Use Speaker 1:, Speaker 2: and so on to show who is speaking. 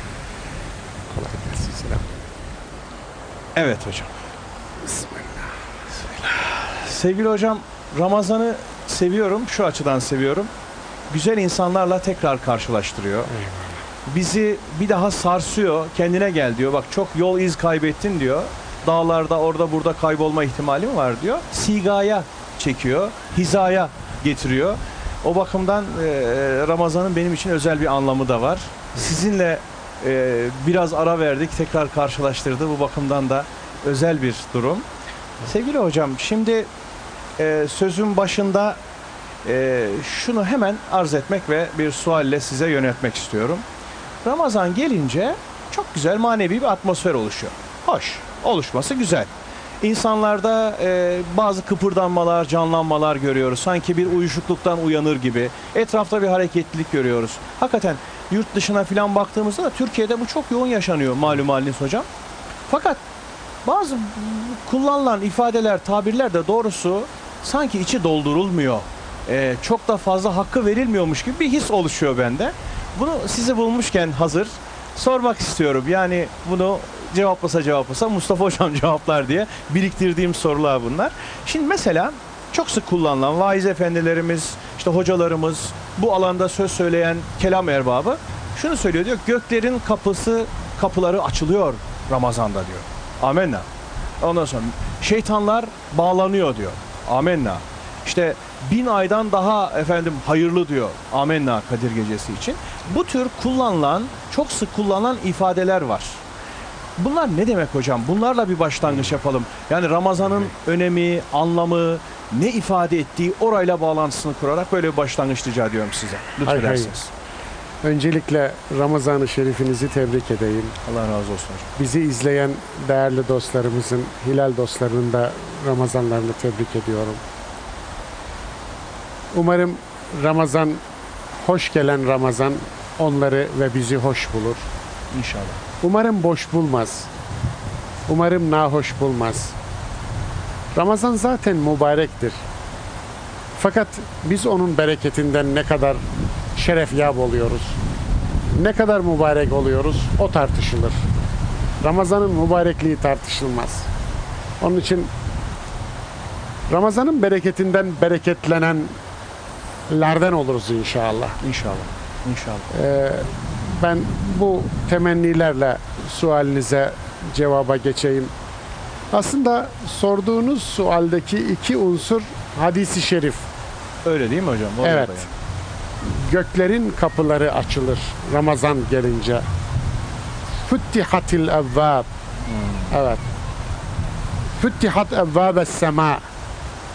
Speaker 1: Kolay gelsin. Selam.
Speaker 2: Evet hocam.
Speaker 1: Bismillah.
Speaker 2: Sevgili hocam Ramazan'ı seviyorum. Şu açıdan seviyorum. Güzel insanlarla tekrar karşılaştırıyor.
Speaker 1: Eyvallah.
Speaker 2: Bizi bir daha sarsıyor. Kendine gel diyor. Bak çok yol iz kaybettin diyor. Dağlarda orada burada kaybolma ihtimalim var diyor. Sigaya çekiyor. Hizaya getiriyor. O bakımdan e, Ramazan'ın benim için özel bir anlamı da var. Sizinle e, biraz ara verdik. Tekrar karşılaştırdı. Bu bakımdan da özel bir durum. Sevgili hocam şimdi e, sözün başında e, şunu hemen arz etmek ve bir sualle size yönetmek istiyorum. Ramazan gelince çok güzel manevi bir atmosfer oluşuyor. Hoş, oluşması güzel. İnsanlarda e, bazı kıpırdanmalar, canlanmalar görüyoruz. Sanki bir uyuşukluktan uyanır gibi. Etrafta bir hareketlilik görüyoruz. Hakikaten yurt dışına falan baktığımızda da Türkiye'de bu çok yoğun yaşanıyor malum haliniz hocam. Fakat bazı kullanılan ifadeler, tabirler de doğrusu sanki içi doldurulmuyor. E, çok da fazla hakkı verilmiyormuş gibi bir his oluşuyor bende. Bunu sizi bulmuşken hazır sormak istiyorum. Yani bunu cevaplasa cevaplasa Mustafa Hocam cevaplar diye biriktirdiğim sorular bunlar. Şimdi mesela çok sık kullanılan vaiz efendilerimiz, işte hocalarımız, bu alanda söz söyleyen kelam erbabı şunu söylüyor diyor. Göklerin kapısı, kapıları açılıyor Ramazan'da diyor. Amenna. Ondan sonra şeytanlar bağlanıyor diyor. Amenna. İşte bin aydan daha efendim hayırlı diyor. Amenna Kadir Gecesi için. Bu tür kullanılan, çok sık kullanılan ifadeler var. Bunlar ne demek hocam? Bunlarla bir başlangıç yapalım. Yani Ramazan'ın önemi, anlamı, ne ifade ettiği orayla bağlantısını kurarak böyle bir başlangıç rica ediyorum size.
Speaker 1: Hay hay.
Speaker 2: Lütfedersiniz.
Speaker 1: Öncelikle Ramazan-ı Şerifinizi tebrik edeyim.
Speaker 2: Allah razı olsun hocam.
Speaker 1: Bizi izleyen değerli dostlarımızın, Hilal dostlarının da Ramazanlarını tebrik ediyorum. Umarım Ramazan, hoş gelen Ramazan onları ve bizi hoş bulur.
Speaker 2: İnşallah.
Speaker 1: Umarım boş bulmaz. Umarım nahoş bulmaz. Ramazan zaten mübarektir. Fakat biz onun bereketinden ne kadar şerefyab oluyoruz, ne kadar mübarek oluyoruz o tartışılır. Ramazanın mübarekliği tartışılmaz. Onun için Ramazanın bereketinden bereketlenenlerden oluruz inşallah.
Speaker 2: İnşallah. İnşallah.
Speaker 1: Ee, ben bu temennilerle sualinize cevaba geçeyim. Aslında sorduğunuz sualdeki iki unsur hadisi şerif.
Speaker 2: Öyle değil mi hocam? Vallahi
Speaker 1: Evet. Göklerin kapıları açılır Ramazan gelince. Füttihatil evvab. Evet. Füttihat evvabes sema.